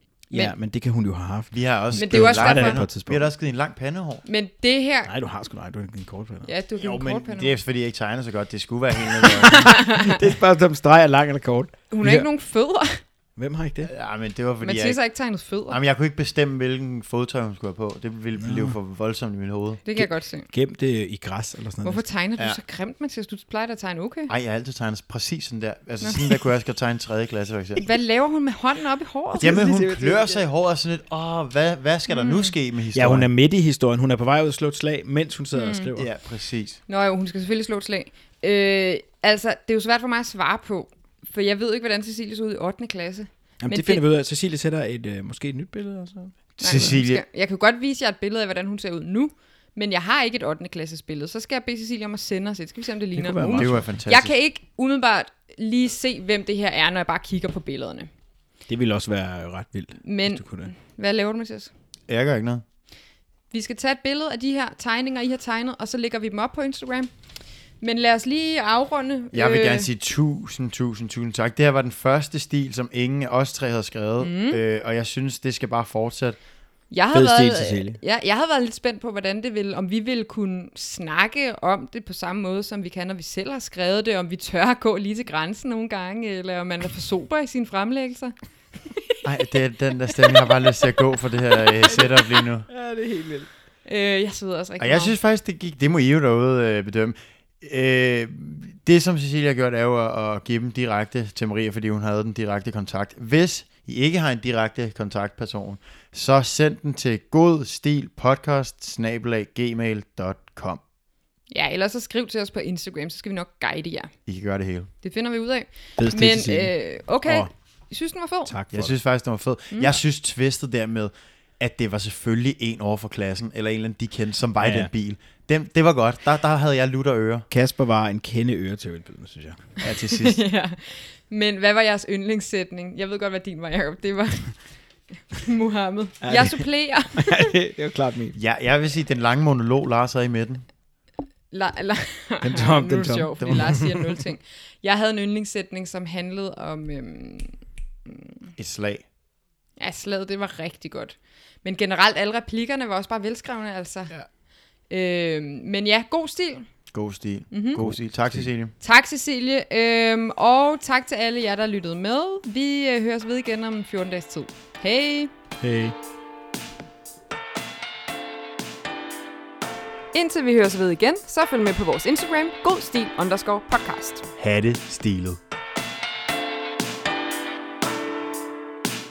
Men- Ja, men det kan hun jo have haft. Vi har også Men det er jo givet også lang derfor- pande- På et tidspunkt. Vi har da også givet en lang pandehår. Men det her... Nej, du har sgu nej. Du er en kort briller. Ja, du Jo, har men kort det pandehår. er fordi, jeg ikke tegner så godt. Det skulle være helt nødvendigt. Det er et spørgsmål om streg er lang eller kort. Hun har Ja. ikke nogen fødder. Hvem har ikke det? ja, men det var fordi, jeg Mathias ikke... har ikke tegnet fødder. Jamen, jeg kunne ikke bestemme, hvilken fodtøj hun skulle have på. Det ville blive for voldsomt i mit hoved. Det kan jeg godt se. Gem det i græs eller sådan noget. Hvorfor tegner du Ja. så grimt, Mathias? Du plejer da at tegne okay. Ej, jeg har altid tegnet præcis sådan der. Altså, sådan der kunne jeg også godt tegne 3. klasse, for eksempel. Hvad laver hun med hånden op i håret? Jamen, hun klør sig i håret og sådan lidt, åh, hvad, hvad skal der Mm. nu ske med Ja, historien? hun er midt i historien. Hun er på vej ud og slå et slag, mens hun sidder mm. og skriver. Ja, præcis. Nå jo, hun skal selvfølgelig slå et slag. Øh, altså, det er jo svært for mig at svare på, for jeg ved ikke, hvordan Cecilie så ud i 8. klasse. Men Jamen, det- det, det finder vi ud af. Cecilie sætter et, øh, måske et nyt billede. Og så. Nej, men Cecilie, Jeg, skal- jeg kan jo godt vise jer et billede af, hvordan hun ser ud nu, men jeg har ikke et 8. klasses billede. Så skal jeg bede Cecilie om at sende os et. Skal vi se, om det ligner kunne være nogen? meget det var fantastisk. Jeg kan ikke umiddelbart lige se, hvem det her er, når jeg bare kigger på billederne. Det ville også være ret vildt, Men- hvis du kunne det. Hvad laver du, Mathias? Jeg gør ikke noget. Vi skal tage et billede af de her tegninger, I har tegnet, og så lægger vi dem op på Instagram. Men lad os lige afrunde. Jeg vil øh, gerne sige tusind, tusind, tusind tak. Det her var den første stil, som ingen af os tre havde skrevet, mm. øh, og jeg synes, det skal bare fortsætte. Jeg havde, Fed stil, været, Cecilie. ja, jeg havde været lidt spændt på, hvordan det ville, om vi ville kunne snakke om det på samme måde, som vi kan, når vi selv har skrevet det, om vi tør at gå lige til grænsen nogle gange, eller om man er for sober i sine fremlæggelser. Ej, det er den der stemme, jeg har bare lyst til at gå for det her øh, setup lige nu. Øh, jeg sidder også rigtig Og jeg meget. synes faktisk, det gik, det må I jo derude øh, bedømme. Øh, det, som Cecilia har gjort, er jo at, at give dem direkte til Maria, fordi hun havde den direkte kontakt. Hvis I ikke har en direkte kontaktperson, så send den til godstilpodcast.gmail.com. Ja, ellers så skriv til os på Instagram, så skal vi nok guide jer. I kan gøre det hele. Det finder vi ud af. Fed stil, Men Cecilie. øh, okay, Åh. jeg synes, den var fed. Tak for Jeg synes faktisk, det var fed. Mm. Jeg synes tvistet dermed, at det var selvfølgelig en over for klassen, eller en eller anden, de kendte, som var ja. Ja. i den bil. Dem, det var godt. Der, der havde jeg lutter øre det. Kasper var en kende øre til ølbydende, synes jeg. ja, til sidst. ja. Men hvad var jeres yndlingssætning? Jeg ved godt, hvad din var, Jacob. Det var Muhammed. Jeg supplerer. det var klart min. ja, jeg vil sige, den lange monolog, Lars havde i midten. La, la, Den tom, nu er den det tom. sjovt, fordi Lars siger nul ting. Jeg havde en yndlingssætning, som handlede om... Øhm, Et slag. ja, slaget, det var rigtig godt. Men generelt, alle replikkerne var også bare velskrevne, altså. Ja. Øhm, men ja, god stil. God stil. Mm-hmm. God stil. Tak, Cecilie. Tak, Cecilie, øhm, og tak til alle jer, der lyttede med. Vi øh, høres ved igen om 14 dages tid. Hej! Hey. Indtil vi høres ved igen, så følg med på vores Instagram, godstil underscore podcast. Ha' det stilet.